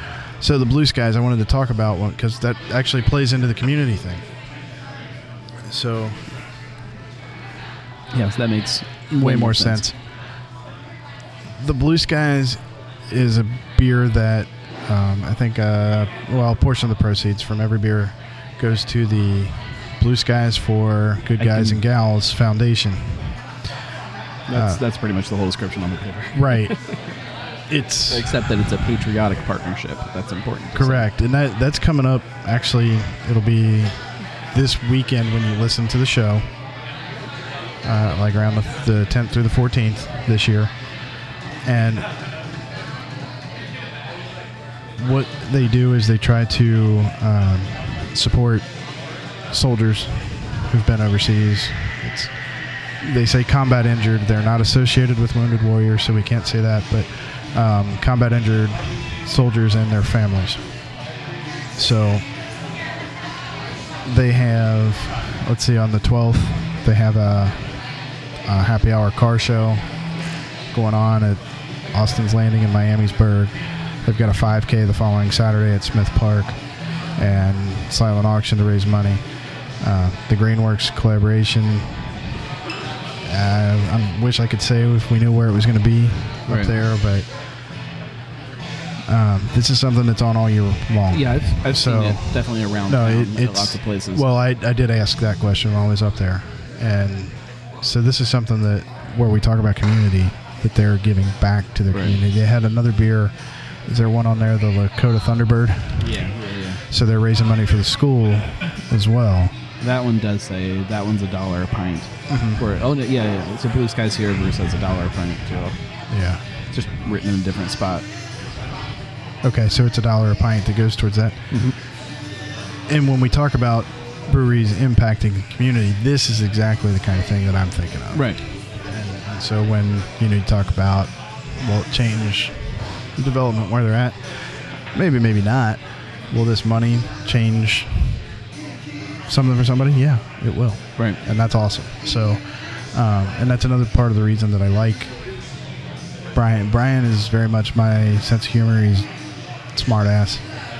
So the blue skies I wanted to talk about one because that actually plays into the community thing. So Yes, that makes way more sense. The Blue Skies is a beer that um, I think, uh, well, a portion of the proceeds from every beer goes to the Blue Skies for Good I Guys can- and Gals Foundation. That's Uh, that's pretty much the whole description on the paper. Right. it's Except that it's a patriotic partnership. That's important. to say. correct. And that, that's coming up, actually, it'll be this weekend when you listen to the show, uh, like around the, the 10th through the 14th this year. And what they do is they try to um, support soldiers who've been overseas. It's, they say combat injured. They're not associated with wounded warriors, so we can't say that. But um, combat injured soldiers and their families. So they have, let's see, on the 12th, they have a, a happy hour car show going on at Austin's Landing in Miamisburg. They've got a 5K the following Saturday at Smith Park and silent auction to raise money. Uh, the Greenworks collaboration. Uh, I wish I could say if we knew where it was going to be up Right. there, but um, this is something that's on all year long. Yeah, I've, I've So- seen it definitely around No, town it, at it's lots of places. Well, I, I did ask that question when I was up there, and so this is something that where we talk about community that they're giving back to their Right. community. They had another beer. Is there one on there? The Lakota Thunderbird. yeah, yeah, yeah. So they're raising money for the school as well. That one does say that one's a dollar a pint. Mm-hmm. Or oh no, yeah, yeah. So Blue Skies Hero Brew says a dollar a pint too. Yeah. It's just written in a different spot. Okay, so it's a dollar a pint that goes towards that. Mm-hmm. And when we talk about breweries impacting the community, this is exactly the kind of thing that I'm thinking of. Right. And so when you know you talk about will it change the development where they're at? Maybe, maybe not. Will this money change something for somebody? Yeah, it will. Right. And that's awesome. So, um, and that's another part of the reason that I like Brian. Brian is very much my sense of humor. He's smart ass.